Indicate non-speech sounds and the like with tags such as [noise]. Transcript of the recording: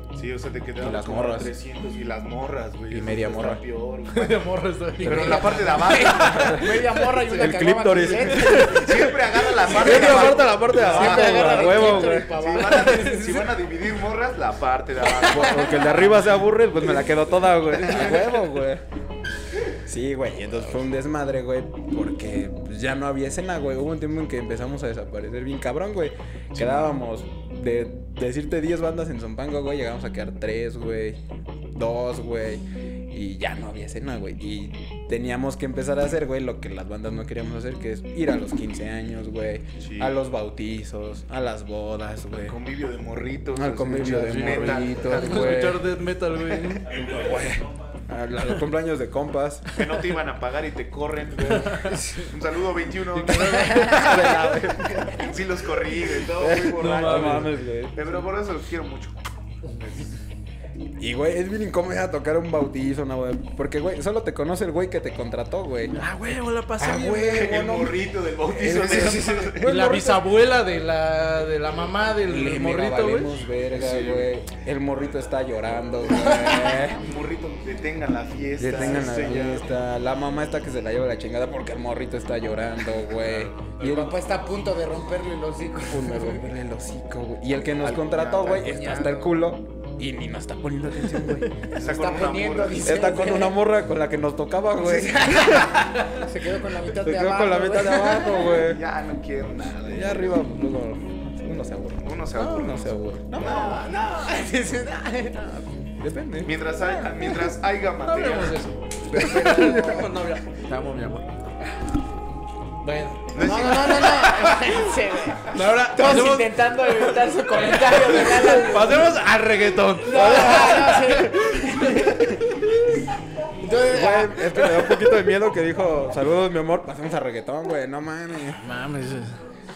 Sí, o sea, te quedaban Y las como morras. 300 y las morras, güey. Y Eso media está morra. peor, [laughs] güey. [laughs] De morro está bien. Pero en la parte de abajo, [laughs] Media morra y una El cagaba clítoris. completo. siempre agarra la parte de Siempre abajo. aparta la parte de abajo, Siempre agarra güey, el a huevo, clítoris güey. pa' Si abajo. van, a, [laughs] si van a dividir morras, la parte de abajo. Porque el de arriba se aburre, pues me la quedo toda, güey. A huevo, güey. Sí, güey, y entonces fue un desmadre, güey, porque pues, ya no había escena, güey. Hubo un tiempo en que empezamos a desaparecer bien cabrón, güey. Quedábamos de decirte 10 bandas en Zompango, güey, llegamos a quedar 3, güey, 2, güey, y ya no había escena, güey. Y teníamos que empezar a hacer, güey, lo que las bandas no queríamos hacer, que es ir a los 15 años, güey, Sí. a los bautizos, a las bodas, güey. Convivio de morritos. Al así, convivio de neta. morritos, Vamos a escuchar death metal, güey. A la- los cumpleaños de compas. Que no te iban a pagar y te corren. güey. Un saludo [laughs] 21. sí los corrí, güey. Todo muy borracho. güey. Pero por eso los quiero mucho. Y, güey, es bien incómodo ir a tocar un bautizo, una boda. Porque, güey, solo te conoce el güey que te contrató, güey. Ah, güey, hola, pasé. Ah, bien, güey. El no. morrito del bautizo. [laughs] Sí, sí, [laughs] sí. de- Y la bisabuela de la, de la mamá del Le morrito, güey. valemos verga, Sí. güey. El morrito está llorando, güey. Morrito, detengan la fiesta. Detengan la Sí, ya. fiesta. La mamá está que se la lleva la chingada porque el morrito está llorando, güey. Y El el papá está a punto de romperle los hijos. Uno romperle el hocico, güey. Y el que nos Al- contrató, güey, está cuñado. hasta el culo. Y ni nos está poniendo atención, güey. Está Está con una poniendo, morra. dice. Está con una morra con la que nos tocaba, güey. Se quedó con la mitad Se de quedó abajo. con la güey. mitad de [laughs] abajo, [laughs] güey. Ya no quiero nada. Ya arriba, pues, luego, uno se aburre. Uno se aburre. Uno se aburre. No, No, no. Dice, "Ay, no". depende. Mientras, hay, mientras haya No hablemos de material. eso. Tengo novia. Te amo, mi amor. Bueno. No es No, cierto. no, no, no, no. [laughs] Se- Ahora Todos pasemos, intentando evitar su comentario de Lala. pasemos al reggaetón. No, no, no, sí. Entonces, ah, [laughs] Güey, es que me da un poquito de miedo que dijo, saludos mi amor, pasemos a reggaetón, güey, no mames. Mames.